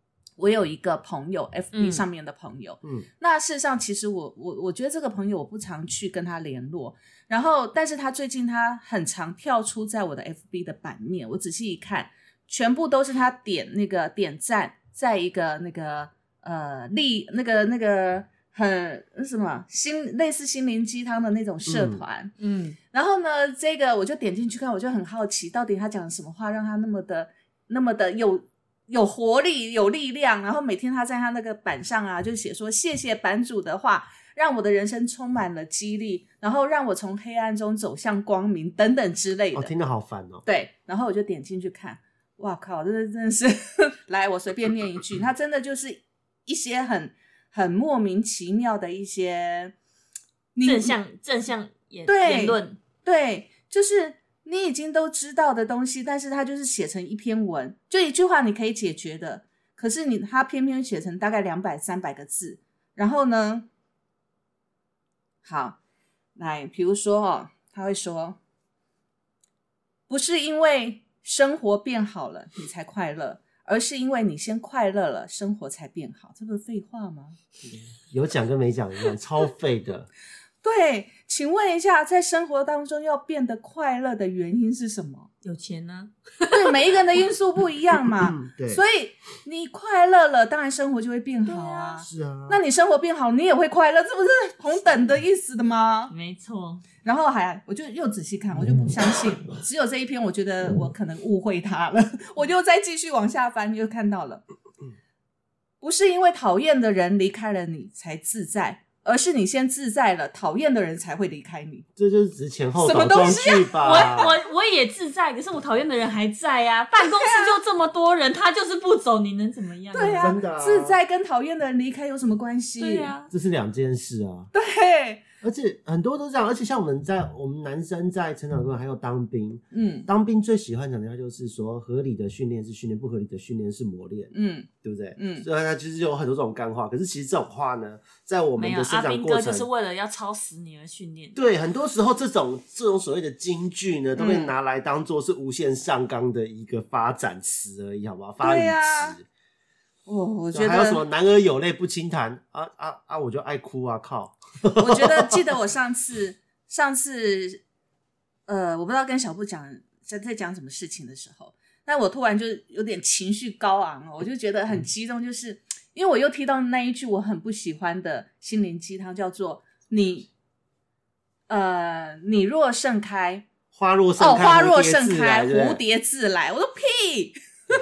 我有一个朋友，FB 嗯。上面的朋友，嗯。那事实上，其实我我我觉得这个朋友我不常去跟他联络，然后，但是他最近他很常跳出在我的 FB 的版面，我仔细一看，全部都是他点那个点赞，在一个那个呃力那个那个很那什么心类似心灵鸡汤的那种社嗯。团，嗯，然后呢，这个我就点进去看，我就很好奇，到底他讲什么话让他那么的那么的有有活力、有力量。然后每天他在他那个板上啊，就写说谢谢版主的话，让我的人生充满了激励，然后让我从黑暗中走向光明等等之类的。哦，听得好烦哦。对，然后我就点进去看，哇靠，这真的是，来，我随便念一句，他真的就是一些很很莫名其妙的一些正向正向言言论，对，就是你已经都知道的东西，但是它就是写成一篇文，就一句话你可以解决的，可是你它偏偏写成大概两百三百个字，然后呢，好，来，比如说哦，他会说，不是因为生活变好了你才快乐，而是因为你先快乐了，生活才变好，这不是废话吗？有讲跟没讲一样，超废的。对，请问一下，在生活当中要变得快乐的原因是什么？有钱呢、对，每一个人的因素不一样嘛。嗯，对，所以你快乐了，当然生活就会变好啊啊。是啊。那你生活变好，你也会快乐，这不是同等的意思的吗？没错，然后还，我就又仔细看，我就不相信，只有这一篇，我觉得我可能误会他了，我就再继续往下翻，又看到了，不是因为讨厌的人离开了你才自在，而是你先自在了，讨厌的人才会离开你。这就是值前后什么东西啊句吧？我我我也自在，可是我讨厌的人还在呀、办公室就这么多人，他就是不走，你能怎么样？对啊，真的啊自在跟讨厌的人离开有什么关系？对呀、这是两件事啊。对，而且很多都这样，而且像我们在我们男生在成长过程还有当兵，嗯当兵最喜欢讲的话就是说，合理的训练是训练，不合理的训练是磨练，嗯对不对？嗯，所以它其实有很多这种干话，可是其实这种话呢，在我们的生阿兵长过程，哥就是为了要超死你而训练。对，很多时候这种这种所谓的金句呢，都被嗯拿来当做是无限上纲的一个发展词而已，好不好？发语词。我我对觉得，还有什么男儿有泪不轻弹啊啊啊！我就爱哭啊！靠，我觉得 记得我上次上次，呃，我不知道跟小布讲在在讲什么事情的时候，但我突然就有点情绪高昂哦，我就觉得很激动，就是因为我又提到那一句我很不喜欢的心灵鸡汤，叫做你。呃，你若盛开，花若盛哦，开，花若盛开，蝴蝶自来。我说屁，